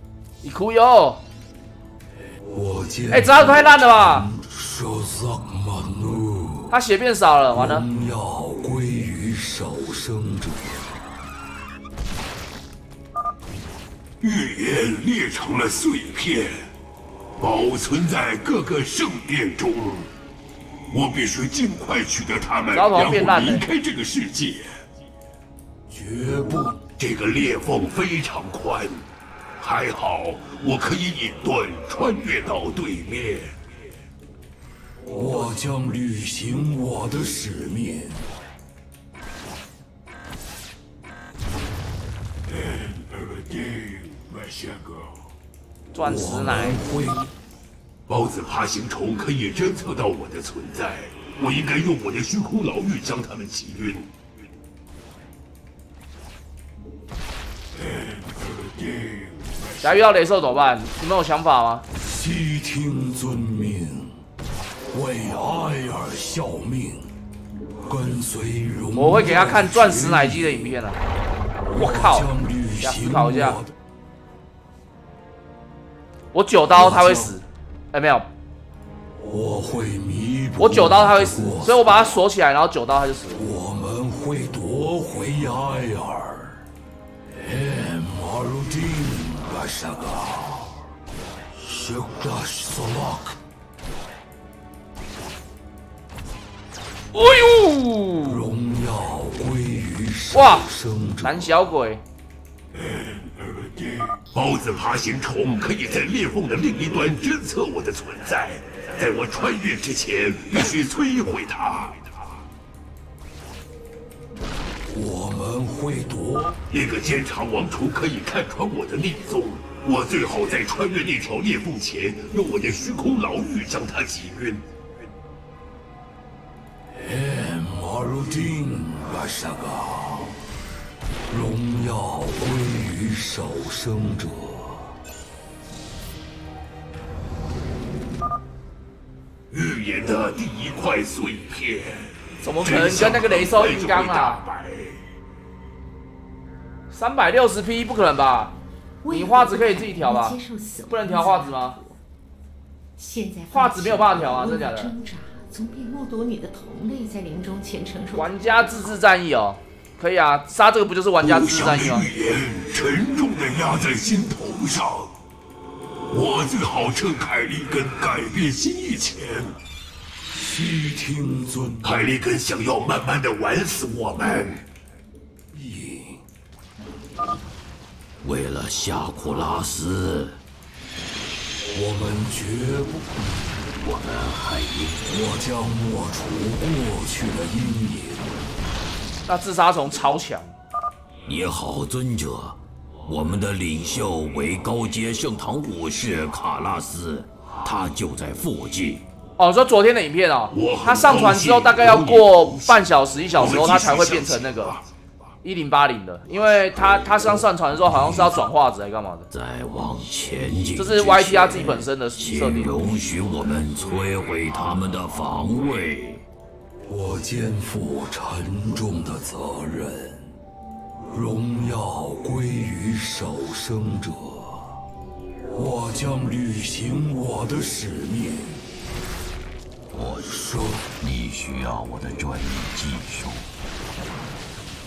你哭哟！我见哎，这样太烂了吧！他血变少了，完了。荣耀归于守生者。预言裂成了碎片，保存在各个圣殿中。我必须尽快取得它们，糟然后变烂了离开这个世界。绝不，这个裂缝非常宽，还好我可以隐遁穿越到对面。我将履行我的使命。钻石奶，会孢子爬行虫可以侦测到我的存在，我应该用我的虚空牢狱将它们击晕。假如遇到雷兽怎么办？你们有想法吗？悉听遵命，为爱尔效命，跟随荣耀。我会给他看钻石奶机的影片啊。我靠思考一下我九刀他会死，哎没有，我会弥补。我九刀他会死，所以我把他锁起来，然后九刀他就死了。我们会夺回艾尔。拉沙嘎，什达索拉克，哎呦，荣耀归于生者。胆小鬼，孢子爬行虫可以在裂缝的另一端侦测我的存在，在我穿越之前必须摧毁它。我们会夺。那个监察王储可以看穿我的逆踪，我最好在穿越那条裂缝前，用我的虚空牢狱将他击晕。沙嘎，荣耀归于守生者。预言的第一块碎片，怎么可能跟那个雷兽硬刚啊？三百六十 P 不可能吧？你画质可以自己调吧不能调画质吗？现在画质没有办法调啊真的假的挣扎，总比目睹你的同类在临终前承受。玩家自制战役哦，可以啊，杀这个不就是玩家自制战役吗？沉重的压在心头上，我最好趁凯利根改变心意前。悉听尊，海利根想要慢慢的玩死我们。为了夏库拉斯，我们绝不，我们还应我将抹除过去的阴影。那自杀虫超强，你好，尊者。我们的领袖为高阶圣堂武士卡拉斯，他就在附近。哦，你说昨天的影片哦我，很他上传之后大概要过半小时一小时后，他才会变成那个一零八零的，因为他他刚上传的时候好像是要转画质还干嘛的，再往前进这是之 YT 他前自己本身的设请定。容许我们摧毁他们的防卫。我肩负沉重的责任，荣耀归于守生者。我将履行我的使命。我说，你需要我的专业技术，